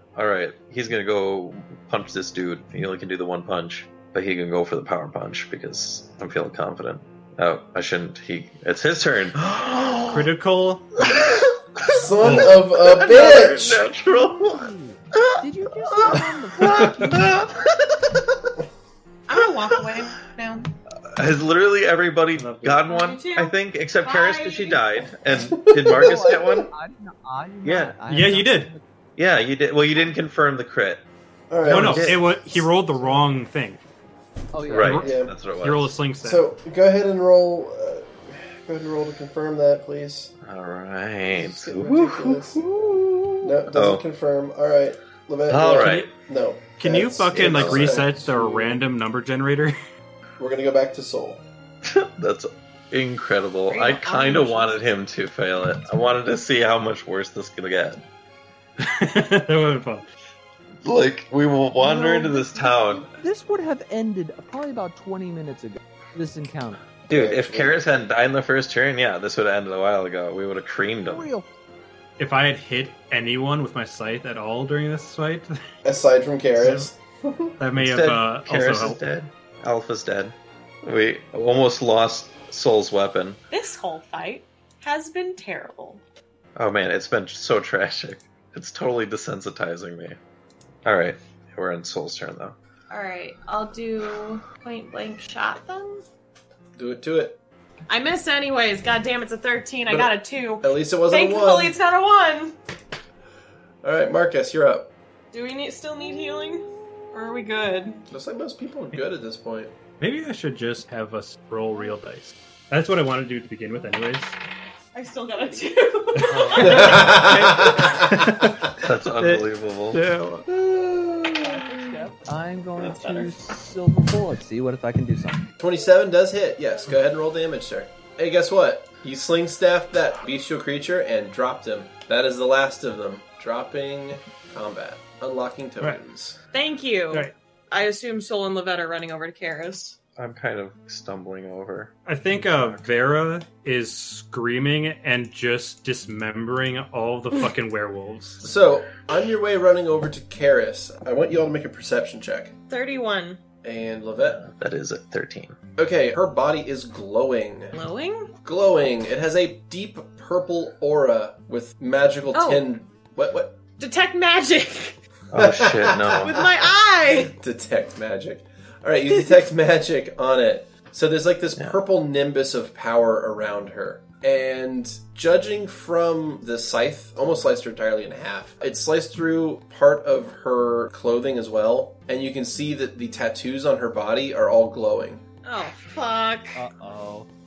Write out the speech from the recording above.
All right, he's gonna go punch this dude. He only can do the one punch, but he can go for the power punch because I'm feeling confident. Oh, I shouldn't. He. It's his turn. Critical. Son Oh. of a Another bitch! Natural. one. Did you just sit on the fucking I'm gonna walk away now. Has literally everybody Love you. gotten one? Me too. I think, except Karis because she Bye. died. And did Marcus get one? I did not, I did Yeah. not- I Yeah, have you not- did. Yeah, you did. Well, you didn't confirm the crit. All right. Oh, No, no, he did. it was, he rolled the wrong thing. Oh, yeah. Right. Yeah. That's what it was. He rolled a sling set. So go ahead and roll. Uh, go ahead and roll to confirm that, please. All right. It's getting ridiculous. No, doesn't Oh. confirm. All right, Levant. All no, right. No. Can you That's- fucking like it's reset back the to- random number generator? We're gonna go back to Soul. That's incredible. Great I kind of options. wanted him to fail it. I wanted to see how much worse this could get. that would have been fun. Like, we will wander No, into this town. This would have ended probably about 20 minutes ago. This encounter. Dude, if Actually. Karis hadn't died in the first turn, yeah, this would have ended a while ago. We would have creamed him. Real. If I had hit anyone with my scythe at all during this fight, Aside from Karis, that may have Instead, uh, also Karis is helped. dead. Alpha's dead. We almost lost Soul's weapon. This whole fight has been terrible. Oh man, it's been so tragic. It's totally desensitizing me. Alright, we're on Soul's turn though. Alright, I'll do point blank shot then. do it to it. I miss anyways. God damn, it's a 13. I But- got a 2. At least it wasn't a Thankfully, one. it's not a 1. All right, Marcus, you're up. Do we need, still need healing? Or are we good? Looks like most people are good at this point. Maybe I should just have us roll real dice. That's what I want to do to begin with, anyways. I still got a 2. That's unbelievable. Yeah. I'm going That's to better. silver bullet. See what if I can do something. Twenty-seven does hit. Yes, go ahead and roll damage, sir. Hey, guess what? You sling staffed that bestial creature and dropped him. That is the last of them. Dropping combat, unlocking Right. tokens. Thank you. Right. I assume Sol and Levette are running over to Karis. I'm kind of stumbling over. I think uh, Vera is screaming and just dismembering all the fucking werewolves. So, on your way running over to Karis, I want you all to make a perception check. 31. And Levette. That is a 13. Okay, her body is glowing. Glowing? Glowing. It has a deep purple aura with magical Oh. tin. What? What? Detect magic Oh shit, no. with my eye! Detect magic. All right, you detect magic on it. So there's like this Yeah. purple nimbus of power around her. And judging from the scythe, almost sliced her entirely in half. It sliced through part of her clothing as well. And you can see that the tattoos on her body are all glowing. Oh, fuck. Uh oh.